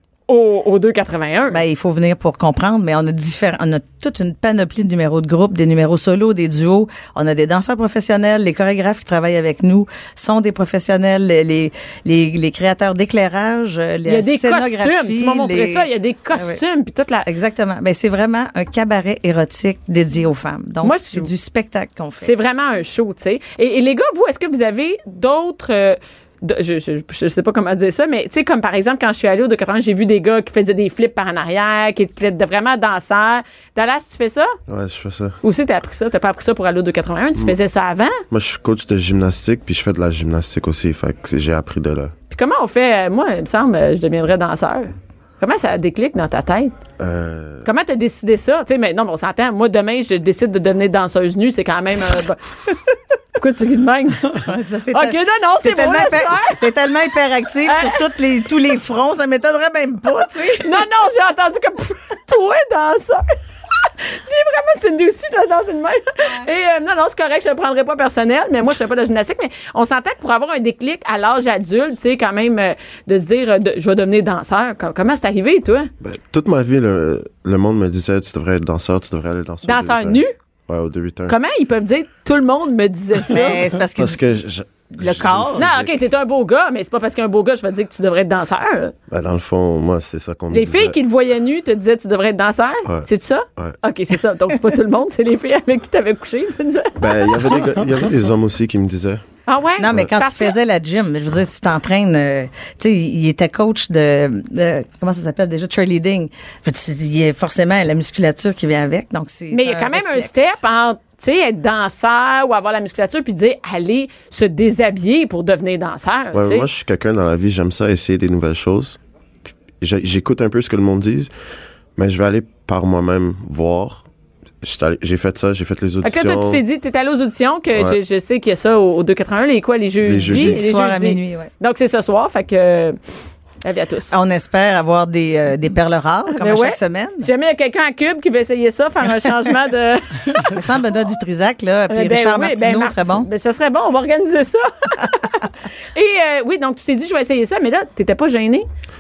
au, au 281. Ben, il faut venir pour comprendre, mais on a différents, on a toute une panoplie de numéros de groupe, des numéros solos, des duos. On a des danseurs professionnels, les chorégraphes qui travaillent avec nous sont des professionnels, les les, les- les créateurs d'éclairage, euh, il y a la des scénographie. costumes. Tu m'as montré les- Ah ça. Il y a des costumes puis toute la. Exactement. Ben, c'est vraiment un cabaret érotique dédié aux femmes. Donc, Moi, je- c'est du spectacle qu'on fait. C'est vraiment un show, tu sais. Et, et les gars, vous, est-ce que vous avez d'autres... euh, de- je, je, je sais pas comment dire ça, mais tu sais, comme par exemple, quand je suis allée au 280, j'ai vu des gars qui faisaient des flips par en arrière, qui étaient de- vraiment danseurs. Dallas, tu fais ça? Ouais, je fais ça. Ou si t'as appris ça? T'as pas appris ça pour aller au 281? Tu faisais ça avant? Moi, je suis coach de gymnastique, puis je fais de la gymnastique aussi. Fait que j'ai appris de là. Puis comment on fait? euh, Moi, il me semble, euh, je deviendrais danseur. Comment ça déclic dans ta tête? Euh, Comment t'as décidé ça? Tu sais, mais non, mais on s'entend. Moi, demain, je décide de devenir danseuse nue. C'est quand même... euh, bon. Pourquoi tu ris de même? C'est OK, non, non, c'est bon, tellement, laisse faire. hyper- t'es tellement hyperactif sur toutes les, tous les fronts, ça m'étonnerait même pas, tu sais. Non, non, j'ai entendu comme Pff, toi, danseur. j'ai vraiment Cindy aussi là, dans une main. Et euh, non, non, c'est correct, je le prendrai pas personnel, mais moi, je fais pas de gymnastique. Mais on s'entend que pour avoir un déclic à l'âge adulte, tu sais, quand même, euh, de se dire, euh, de- je vais devenir danseur. Com- comment c'est arrivé, toi? ben, toute ma vie, le, le monde me disait tu devrais être danseur, tu devrais aller danser. au Danseur 2-8-1. nu? Ouais, au 2 heures. Comment ils peuvent dire, tout le monde me disait ça? Mais c'est parce que, Parce que. je- je- Le je- corps. je- Non, OK, t'es un beau gars, mais c'est pas parce qu'un beau gars, je vais te dire que tu devrais être danseur. Ben, dans le fond, moi, c'est ça qu'on me Les disait. filles qui te voyaient nu te disaient, tu devrais être danseur. Ouais. C'est ça? Ouais. OK, c'est ça. Donc, c'est pas tout le monde, c'est les filles avec qui t'avais couché. tu disais. Ben, il y avait des gars- il y avait des hommes aussi qui me disaient. Ah ouais? non, mais quand Parce que- tu faisais la gym, je veux dire, tu t'entraînes, euh, tu sais, il était coach de, de- comment ça s'appelle déjà, cheerleading. Fait que Il y a forcément la musculature qui vient avec, donc c'est. Mais il y a quand même réflexe. un step entre tu sais, être danseur ou avoir la musculature puis dire aller se déshabiller pour devenir danseur. Ouais, tu sais. moi, je suis quelqu'un dans la vie, j'aime ça, essayer des nouvelles choses. Puis j'ai- J'écoute un peu ce que le monde dise, mais je vais aller par moi-même voir. J'étais allé- J'ai fait ça, j'ai fait les Fait que là, auditions. toi, tu t'es dit, t'es allé aux auditions, que Ouais. je, je sais qu'il y a ça au, au 281, les quoi, les jeudis? Les jeudis. Jeudi soir à minuit, Ah. ouais. Donc, c'est ce soir, fait que... euh, Avis à tous. On espère avoir des, euh, des perles rares, comme Mais à Ben ouais. chaque semaine. Si jamais il y a quelqu'un à Cube qui veut essayer ça, faire un changement de... Mais sans Benoît Dutrisac, là, puis Ben Richard oui, ben Martineau, Marti- serait bon. Ben, ça serait bon, on va organiser ça. Et euh, oui, donc tu t'es dit, je vais essayer ça, mais là, t'étais pas gêné.